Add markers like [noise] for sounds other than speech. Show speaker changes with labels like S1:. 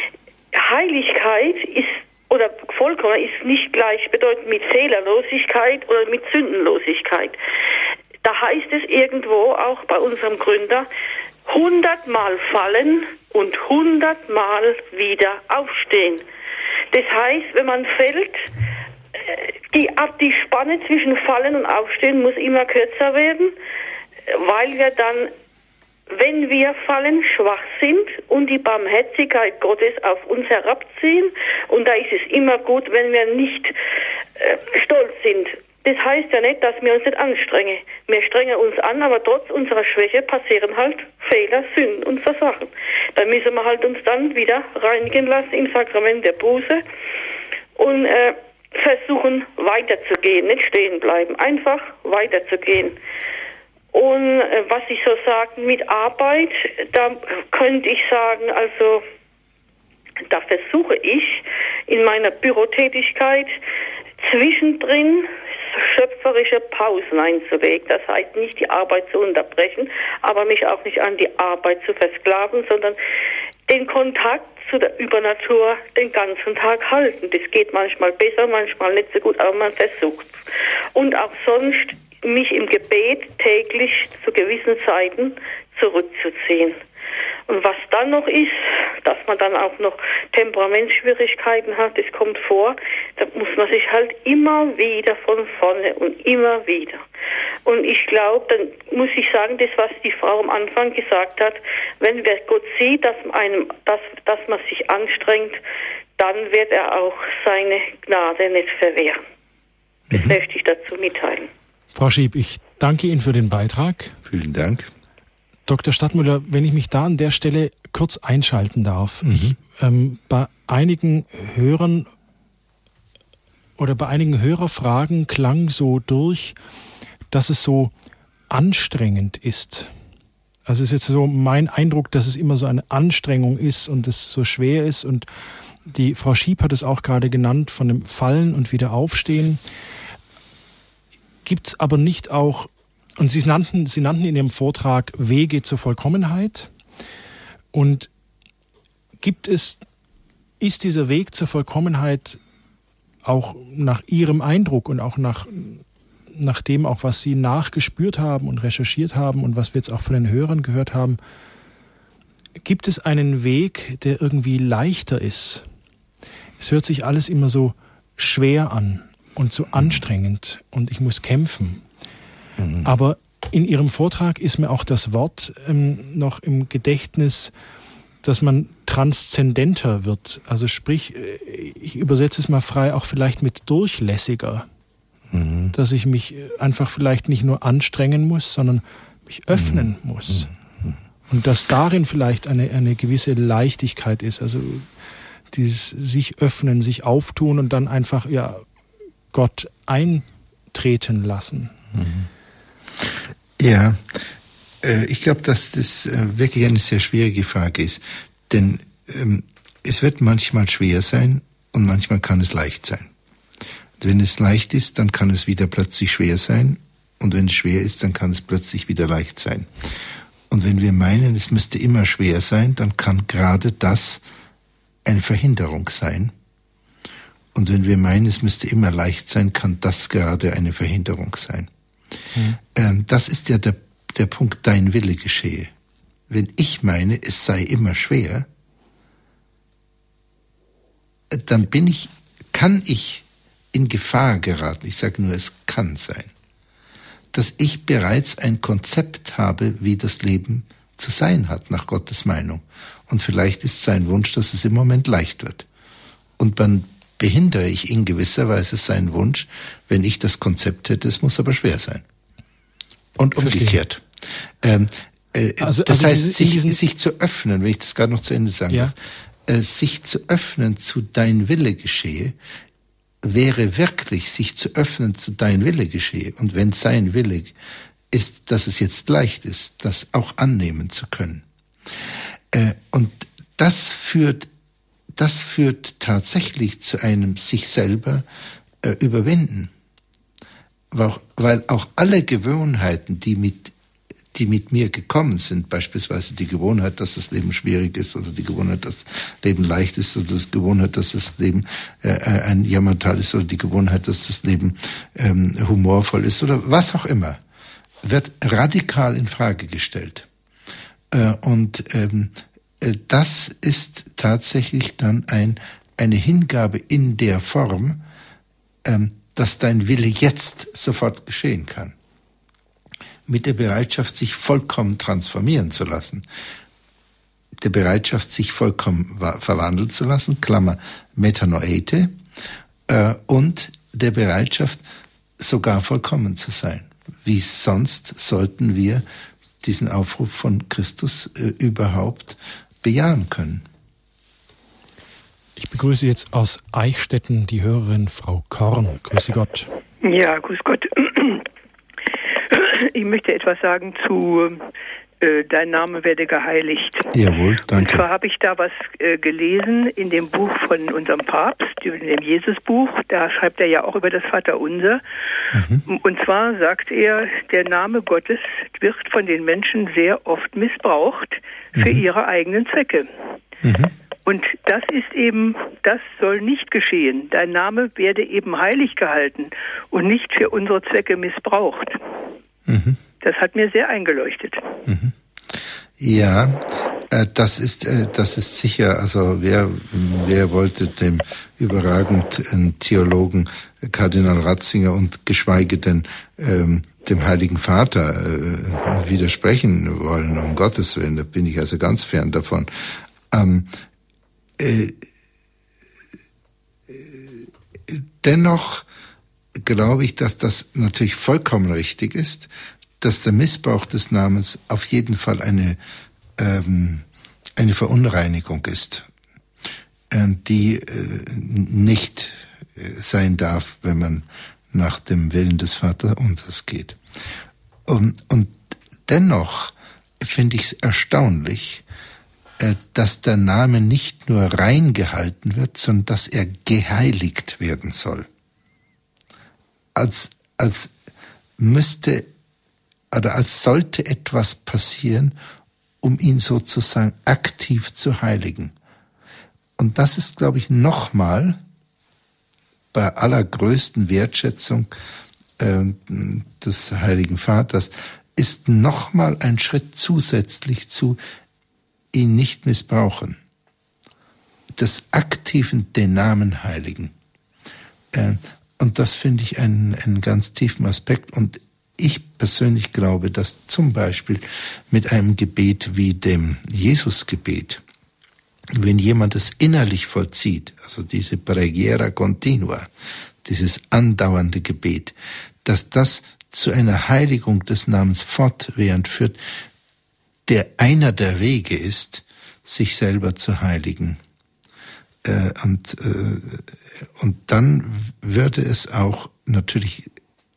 S1: Heiligkeit ist oder vollkommen ist nicht gleichbedeutend mit Fehlerlosigkeit oder mit Sündenlosigkeit. Da heißt es irgendwo auch bei unserem Gründer, hundertmal fallen und hundertmal wieder aufstehen. Das heißt, wenn man fällt, äh, die, die Spanne zwischen Fallen und Aufstehen muss immer kürzer werden, weil wir dann, wenn wir fallen, schwach sind und die Barmherzigkeit Gottes auf uns herabziehen. Und da ist es immer gut, wenn wir nicht äh, stolz sind das heißt ja nicht, dass wir uns nicht anstrengen. Wir strengen uns an, aber trotz unserer Schwäche passieren halt Fehler, Sünden und Versachen. Da müssen wir halt uns dann wieder reinigen lassen im Sakrament der Buße und äh, versuchen weiterzugehen, nicht stehen bleiben, einfach weiterzugehen. Und äh, was ich so sagen mit Arbeit, da könnte ich sagen, also da versuche ich in meiner Bürotätigkeit zwischendrin schöpferische Pausen einzulegen. Das heißt nicht die Arbeit zu unterbrechen, aber mich auch nicht an die Arbeit zu versklaven, sondern den Kontakt zu der Übernatur den ganzen Tag halten. Das geht manchmal besser, manchmal nicht so gut, aber man versucht Und auch sonst mich im Gebet täglich zu gewissen Zeiten zurückzuziehen. Und was dann noch ist, dass man dann auch noch Temperamentsschwierigkeiten hat, das kommt vor, da muss man sich halt immer wieder von vorne und immer wieder. Und ich glaube, dann muss ich sagen, das, was die Frau am Anfang gesagt hat, wenn wer Gott sieht, dass, einem, dass, dass man sich anstrengt, dann wird er auch seine Gnade nicht verwehren. Das mhm. möchte ich dazu mitteilen.
S2: Frau Schieb, ich danke Ihnen für den Beitrag.
S3: Vielen Dank.
S2: Dr. Stadtmüller, wenn ich mich da an der Stelle kurz einschalten darf. Mhm. Ich, ähm, bei einigen Hörern oder bei einigen Hörerfragen klang so durch, dass es so anstrengend ist. Also es ist jetzt so mein Eindruck, dass es immer so eine Anstrengung ist und es so schwer ist. Und die Frau Schieb hat es auch gerade genannt, von dem Fallen und wieder Aufstehen. Gibt es aber nicht auch und Sie nannten, Sie nannten in Ihrem Vortrag Wege zur Vollkommenheit. Und gibt es, ist dieser Weg zur Vollkommenheit auch nach Ihrem Eindruck und auch nach, nach dem, auch was Sie nachgespürt haben und recherchiert haben und was wir jetzt auch von den Hörern gehört haben, gibt es einen Weg, der irgendwie leichter ist? Es hört sich alles immer so schwer an und so anstrengend und ich muss kämpfen. Mhm. Aber in Ihrem Vortrag ist mir auch das Wort ähm, noch im Gedächtnis, dass man transzendenter wird. Also sprich, äh, ich übersetze es mal frei, auch vielleicht mit durchlässiger. Mhm. Dass ich mich einfach vielleicht nicht nur anstrengen muss, sondern mich öffnen mhm. muss. Mhm. Und dass darin vielleicht eine, eine gewisse Leichtigkeit ist. Also dieses sich öffnen, sich auftun und dann einfach ja Gott eintreten lassen.
S3: Ja, äh, ich glaube, dass das äh, wirklich eine sehr schwierige Frage ist. Denn ähm, es wird manchmal schwer sein und manchmal kann es leicht sein. Und wenn es leicht ist, dann kann es wieder plötzlich schwer sein. Und wenn es schwer ist, dann kann es plötzlich wieder leicht sein. Und wenn wir meinen, es müsste immer schwer sein, dann kann gerade das eine Verhinderung sein. Und wenn wir meinen, es müsste immer leicht sein, kann das gerade eine Verhinderung sein. Mhm. Ähm, das ist ja der, der Punkt, dein Wille geschehe. Wenn ich meine, es sei immer schwer, dann bin ich, kann ich in Gefahr geraten, ich sage nur, es kann sein, dass ich bereits ein Konzept habe, wie das Leben zu sein hat, nach Gottes Meinung. Und vielleicht ist sein Wunsch, dass es im Moment leicht wird. Und man behindere ich in gewisser Weise seinen Wunsch, wenn ich das Konzept hätte, es muss aber schwer sein. Und umgekehrt. Ähm, äh, also, das also heißt, sich, sich zu öffnen, wenn ich das gerade noch zu Ende sagen ja. darf, äh, sich zu öffnen zu dein Wille geschehe, wäre wirklich, sich zu öffnen zu dein Wille geschehe. Und wenn sein Wille ist, dass es jetzt leicht ist, das auch annehmen zu können. Äh, und das führt, das führt tatsächlich zu einem sich selber äh, überwinden. Weil auch alle Gewohnheiten, die mit die mit mir gekommen sind, beispielsweise die Gewohnheit, dass das Leben schwierig ist oder die Gewohnheit, dass das Leben leicht ist oder die Gewohnheit, dass das Leben äh, ein Jammertal ist oder die Gewohnheit, dass das Leben ähm, humorvoll ist oder was auch immer, wird radikal in Frage gestellt. Äh, und ähm, äh, das ist tatsächlich dann ein, eine Hingabe in der Form, ähm, dass dein Wille jetzt sofort geschehen kann mit der Bereitschaft, sich vollkommen transformieren zu lassen. Der Bereitschaft, sich vollkommen verwandeln zu lassen, Klammer Metanoete, äh, und der Bereitschaft, sogar vollkommen zu sein. Wie sonst sollten wir diesen Aufruf von Christus äh, überhaupt bejahen können?
S2: Ich begrüße jetzt aus Eichstätten die Hörerin Frau Korn. Grüße Gott.
S4: Ja, grüß Gott. [clears throat] Ich möchte etwas sagen zu äh, Dein Name werde geheiligt.
S3: Jawohl, danke.
S4: Und zwar habe ich da was äh, gelesen in dem Buch von unserem Papst, in dem Jesusbuch. Da schreibt er ja auch über das Vaterunser. Mhm. Und zwar sagt er, der Name Gottes wird von den Menschen sehr oft missbraucht für mhm. ihre eigenen Zwecke. Mhm. Und das ist eben, das soll nicht geschehen. Dein Name werde eben heilig gehalten und nicht für unsere Zwecke missbraucht. Mhm. Das hat mir sehr eingeleuchtet. Mhm.
S3: Ja, äh, das ist äh, das ist sicher. Also wer wer wollte dem überragenden Theologen Kardinal Ratzinger und geschweige denn ähm, dem Heiligen Vater äh, widersprechen wollen? Um Gottes willen, da bin ich also ganz fern davon. Ähm, äh, dennoch glaube ich, dass das natürlich vollkommen richtig ist, dass der Missbrauch des Namens auf jeden Fall eine, ähm, eine Verunreinigung ist, äh, die äh, nicht äh, sein darf, wenn man nach dem Willen des Vaterunsers geht. Und, und dennoch finde ich es erstaunlich, äh, dass der Name nicht nur rein gehalten wird, sondern dass er geheiligt werden soll als, als müsste oder als sollte etwas passieren, um ihn sozusagen aktiv zu heiligen. Und das ist, glaube ich, nochmal bei allergrößten Wertschätzung äh, des Heiligen Vaters, ist nochmal ein Schritt zusätzlich zu ihn nicht missbrauchen. Des aktiven den Namen heiligen. Äh, und das finde ich einen, einen ganz tiefen Aspekt. Und ich persönlich glaube, dass zum Beispiel mit einem Gebet wie dem Jesusgebet, wenn jemand es innerlich vollzieht, also diese Preghiera continua, dieses andauernde Gebet, dass das zu einer Heiligung des Namens fortwährend führt, der einer der Wege ist, sich selber zu heiligen. Äh, und, äh, und dann würde es auch natürlich